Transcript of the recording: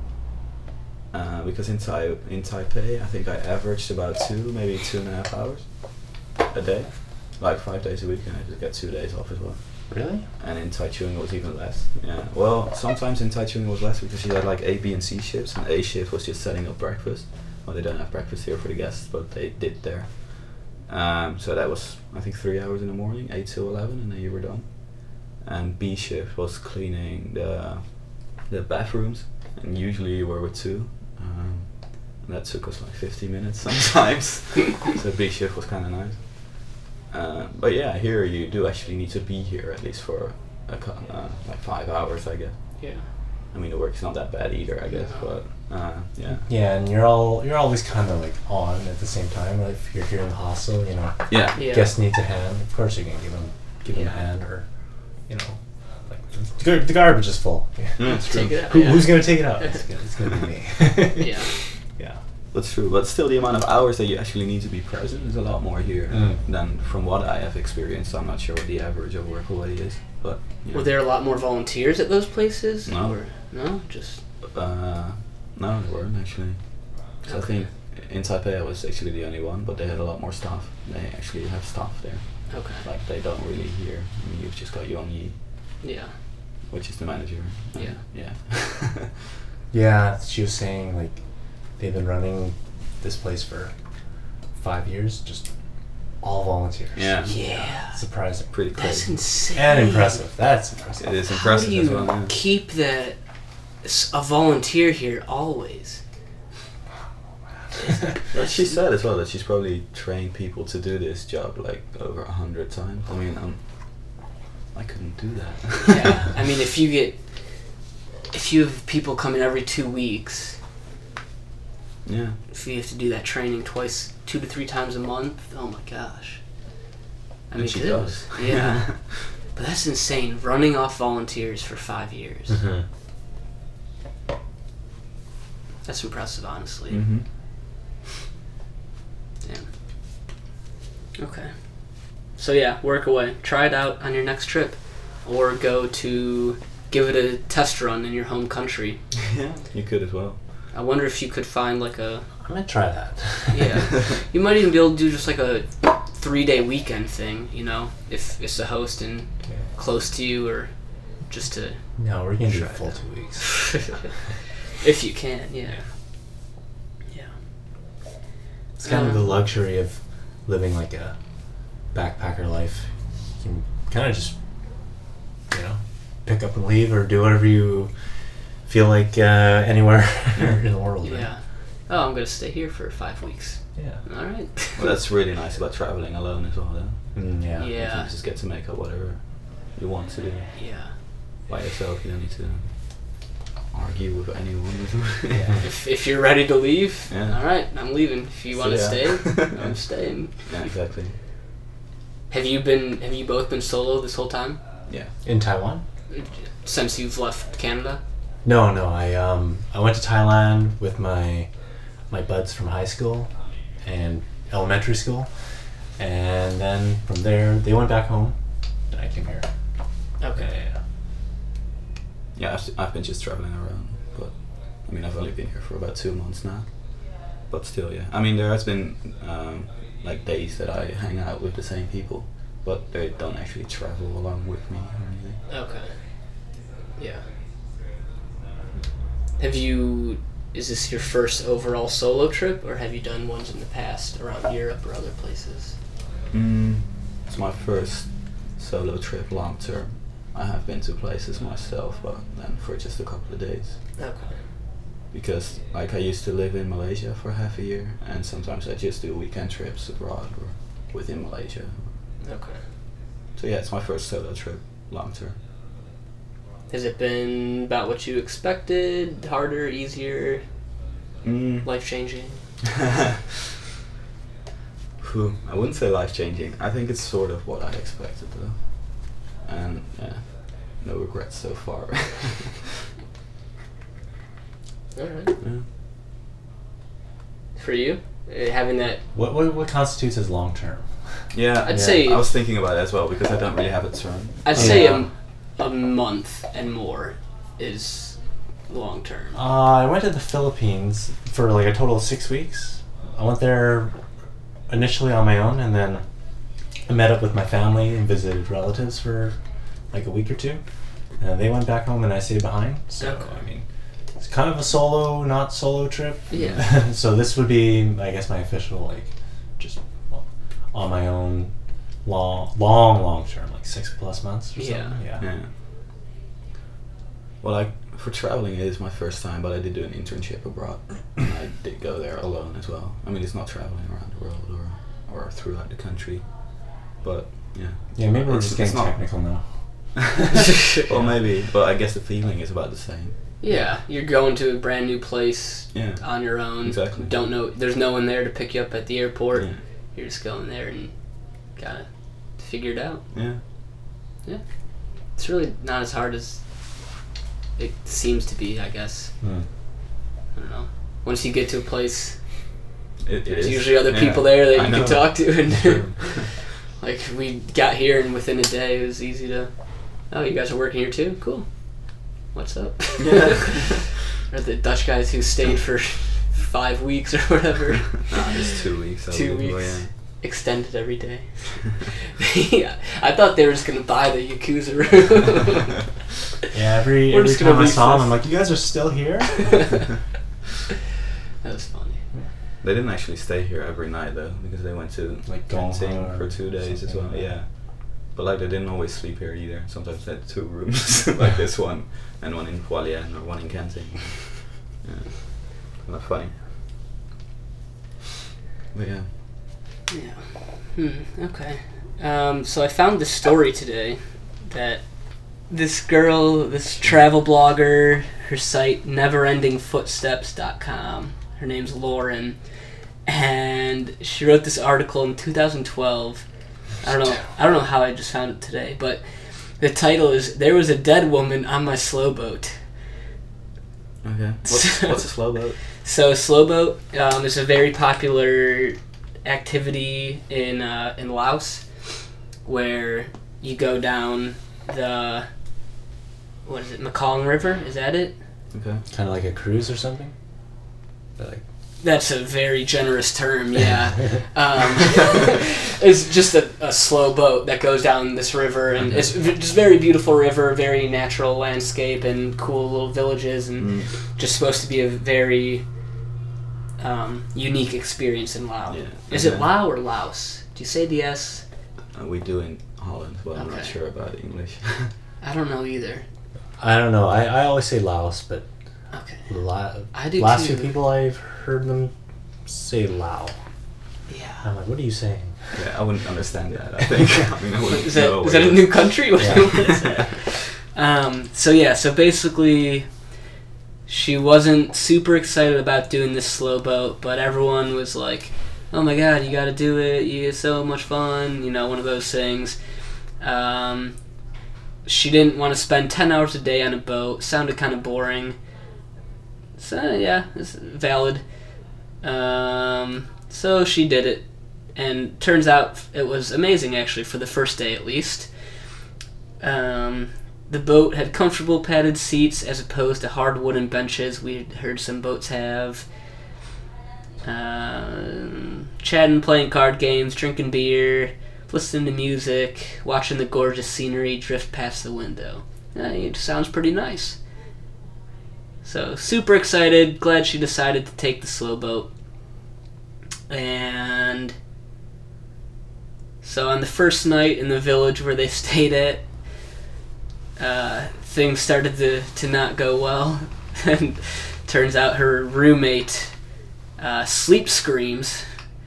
uh, because in, tai- in Taipei, I think I averaged about two, maybe two and a half hours a day, like five days a week, and I just get two days off as well. Really? And in Taichung it was even less. Yeah. Well, sometimes in Taichung it was less because you had like A, B, and C shifts, and A shift was just setting up breakfast. Well, they don't have breakfast here for the guests, but they did there. Um, so that was I think three hours in the morning, eight till eleven, and then you were done. And B shift was cleaning the the bathrooms, and usually you were with two. Um, and that took us like 50 minutes sometimes. so B shift was kind of nice. Uh, but yeah, here you do actually need to be here at least for a cou- uh, like five hours, I guess. Yeah. I mean, the work's not that bad either, I guess. But uh, yeah, Yeah, and you're all you're always kind of like on at the same time. Like if you're here in the hostel, you know, yeah, Yeah. guest needs a hand. Of course, you can give them give them Yeah. a hand, or you know, like the, the garbage is full. Mm, it's true. Take it out. Who, yeah. Who's gonna take it out? It's gonna, be me. Yeah. yeah. That's true. But still, the amount of hours that you actually need to be present is a lot more here Mm. than from what I have experienced. I'm not sure what the average of workaway is, but yeah. Were there a lot more volunteers at those places? No. Or, no, just Uh, no, they weren't actually. 'Cause I Okay. think in Taipei I was actually the only one, but they had a lot more staff. They actually have staff there. okay. Like they don't really here. I mean, you've just got Yong Yi, Yeah. Which is the manager. Um, yeah. Yeah. Yeah, she was saying like they've been running this place for five years, just all volunteers. yeah. Yeah. Surprising. Pretty That's crazy. insane. And impressive. That's impressive. It is impressive. How impressive do you as well. yeah. keep that a volunteer here always? But she said as well that she's probably trained people to do this job like over a hundred times. I mean, I'm, I couldn't do that. yeah. I mean, if you get if you have people coming every two weeks, yeah. if you have to do that training twice, two to three times a month, oh my gosh. I And mean, she does. yeah. but that's insane. Running off volunteers for five years. Mhm. That's impressive, honestly. hmm Damn. Okay. So yeah, Workaway. Try it out on your next trip, or go to give it a test run in your home country. yeah, you could as well. I wonder if you could find like a I might try that. yeah. you might even be able to do just like a three day weekend thing. You know, if it's a host and close to you, or just to No, we're gonna do Try a full that. two weeks. if you can, yeah. Yeah. It's kind of Uh, the luxury of living like a backpacker life. You can kind of just, you know, pick up and leave or do whatever you feel like uh, anywhere in the world. right? Yeah. Oh, I'm gonna stay here for five weeks. Yeah. All right. Well, that's really nice about traveling alone as well. Though. Mm, yeah. You Yeah. can just get to make up whatever you want to do yeah. by yourself. You don't need to argue with anyone. Yeah. If, if you're ready to leave, Yeah. all right, I'm leaving. If you want to So, stay. I'm staying. yeah, exactly. Have you been? Have you both been solo this whole time Yeah. In Taiwan? since you've left Canada? No, no. I um I went to Thailand with my my buds from high school and elementary school, and then from there they went back home, and I came here. Okay. Yeah. Yeah, I've, I've been just traveling around, but I mean, I've only been here for about two months now. But still, yeah. I mean, there has been um, like days that I hang out with the same people, but they don't actually travel along with me or anything. Okay. Yeah. Have you? Is this your first overall solo trip, or have you done ones in the past around Europe or other places? Mm, it's my first solo trip long term. I have been to places myself, but then for just a couple of days. Okay. Because like I used to live in Malaysia for half a year, and sometimes I just do weekend trips abroad or within Malaysia. Okay. So yeah, it's my first solo trip long term. Has it been about what you expected? Harder, easier, Mm. life changing? I wouldn't say life changing. I think it's sort of what I expected though. And yeah, no regrets so far. All right. yeah. For you, Uh, having that What, what what constitutes as long term? Yeah, I'd yeah, say- I was thinking about it as well because I don't really have a term. I'd say Yeah. a, a month and more is long term. Uh, I went to the Philippines for like a total of six weeks. I went there initially on my own, and then I met up with my family and visited relatives for like a week or two. And they went back home, and I stayed behind. So Okay. I mean, it's kind of a solo, not solo trip. Yeah. so this would be, I guess, my official like just on my own, long, long, long term, like six plus months or Yeah. something. Yeah. Yeah. Well, like for traveling, it is my first time, but I did do an internship abroad. and I did go there alone as well. I mean, it's not traveling around the world or or throughout the country, but yeah. Yeah, maybe we're It's- just it's getting not- technical now. well, maybe, but I guess the feeling is about the same. Yeah, you're going to a brand new place Yeah. on your own. Exactly. Don't know. There's no one there to pick you up at the airport. Yeah. You're just going there and gotta figure it out. Yeah. Yeah. It's really not as hard as it seems to be. I guess. Hmm. I don't know. Once you get to a place, It, it there's is. usually other Yeah. people there that I you know. can talk to, and like we got here and within a day it was easy to. Oh, you guys are working here too? Cool. What's up? Yeah. or the Dutch guys who stayed for five weeks or whatever. nah, just two weeks. Two believe, but weeks. Extended every day. yeah, I thought they were just gonna buy the Yakuza room. Yeah, every, We're every just gonna time I saw them. I'm like, you guys are still here? that was funny. They didn't actually stay here every night though, because they went to Like Kenting for two days as well. like. Yeah, but like they didn't always sleep here either. Sometimes they had two rooms, like this one, and one in Hualien or one in Kenting. Yeah, not funny. But yeah, Yeah. Hmm. Okay. Um, so I found this story today that this girl, this travel blogger, her site neverendingfootsteps.com. Her name's Lauren, and she wrote this article in 2012. I don't know. I don't know how I just found it today, but the title is "There was a dead woman on my slow boat." okay. What's, what's a slow boat? So slow boat um, is a very popular activity in uh, in Laos, where you go down the what is it, Mekong River? Is that it? Okay. Kind of like a cruise or something. But like That's a very generous term, yeah. um, it's just a, a slow boat that goes down this river, and it's v- just very beautiful river, very natural landscape, and cool little villages, and Mm. just supposed to be a very um, unique experience in Laos. Yeah. Is it Laos or Laos? Do you say the S? Uh, we do in Holland, but I'm not sure about English. I don't know either. I don't know. I, I always say Laos, but Okay. la- I do last too. few people I've heard them say Lao. Yeah. I'm like, what are you saying? yeah, I wouldn't understand that. I think. I mean, I Is that, know is what that a new country? What- Yeah. what is that? um, so yeah, so basically, she wasn't super excited about doing this slow boat, but everyone was like, "Oh my god, you got to do it! You get so much fun!" You know, one of those things. Um, she didn't want to spend ten hours a day on a boat. Sounded kind of boring. So yeah, it's valid. Um, so she did it, and turns out it was amazing actually for the first day at least. Um, the boat had comfortable padded seats as opposed to hard wooden benches we heard some boats have. Um, chatting, playing card games, drinking beer, listening to music, watching the gorgeous scenery drift past the window. Uh, it sounds pretty nice. So, super excited, glad she decided to take the slow boat. And so on the first night in the village where they stayed at, uh, things started to, to not go well. and turns out her roommate uh, sleep screams.